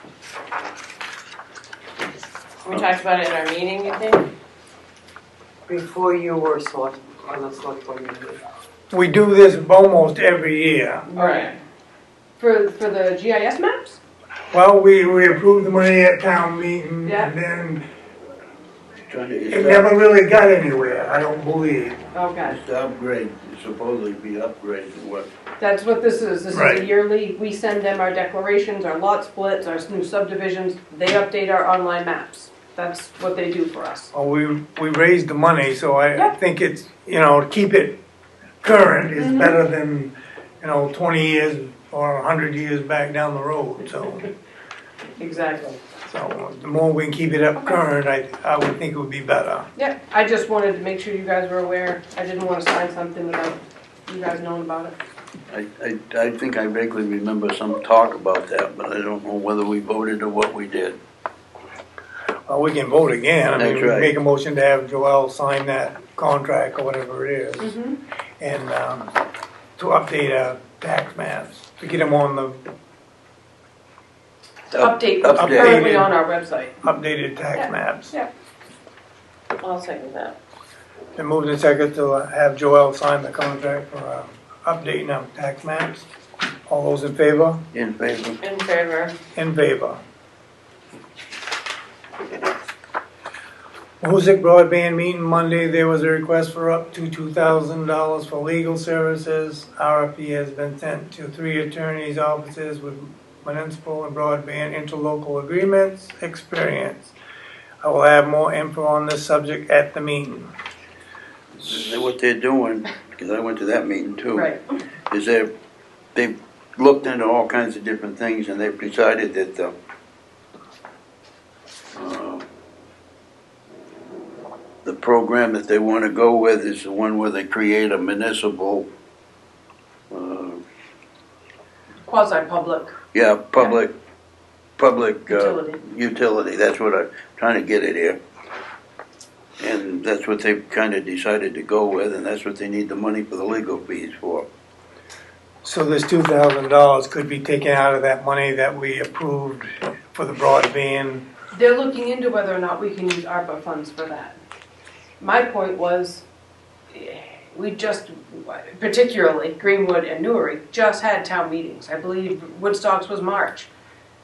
We talked about it in our meeting, you Mm-hmm. think? Before you were select, on the select board meeting. we do this almost every year. Right. For, for the GIS maps? Well, we, we approved the money at town meeting Yeah. and then Trying to, it it's up- never really got anywhere, I don't believe. Okay, it's to upgrade, it's supposedly be upgrade to what, that's what this is. This is a Right. yearly, we send them our declarations, our lot splits, our new subdivisions. They update our online maps. That's what they do for us. Well, we, we raised the money, so I Yeah. think it's, you know, to keep it current is Mhm. better than, you know, twenty years or hundred years back down the road, so. Exactly. So the more we can keep it up current, I, I would think it would be better. Yep, I just wanted to make sure you guys were aware. I didn't want to sign something without you guys knowing about it. I, I, I think I vaguely remember some talk about that, but I don't know whether we voted or what we did. Well, Oh, we can vote again. I mean, That's we right. make a motion to have Joel sign that contract or whatever it Mm-hmm. is. And, um, to update our tax maps, to get them on the Up- Update, Updated. currently on our website. updated tax maps. I'll second that. And move the second to uh, have Joel sign the contract for, uh, updating our tax maps. All those in favor? In favor? In favor. In favor. Music broadband meeting Monday, there was a request for up to two thousand dollars for legal services. RFP has been sent to three attorneys' offices with municipal and broadband interlocal agreements experience. I will have more info on this subject at the meeting. Is that What they're doing, because I went to that meeting too. Right. Is they're, they've looked into all kinds of different things and they've decided that the, uh, the program that they want to go with is the one where they create a municipal, uh, Quasi-public Yeah, public, public uh, utility. utility, that's what I'm trying to get at here. And that's what they've kind of decided to go with, and that's what they need the money for the legal fees for. So this two thousand dollars could be taken out of that money that we approved for the broadband. They're looking into whether or not we can use ARPA funds for that. My point was, eh, we just, particularly Greenwood and Newry, just had town meetings. I believe Woodstocks was March.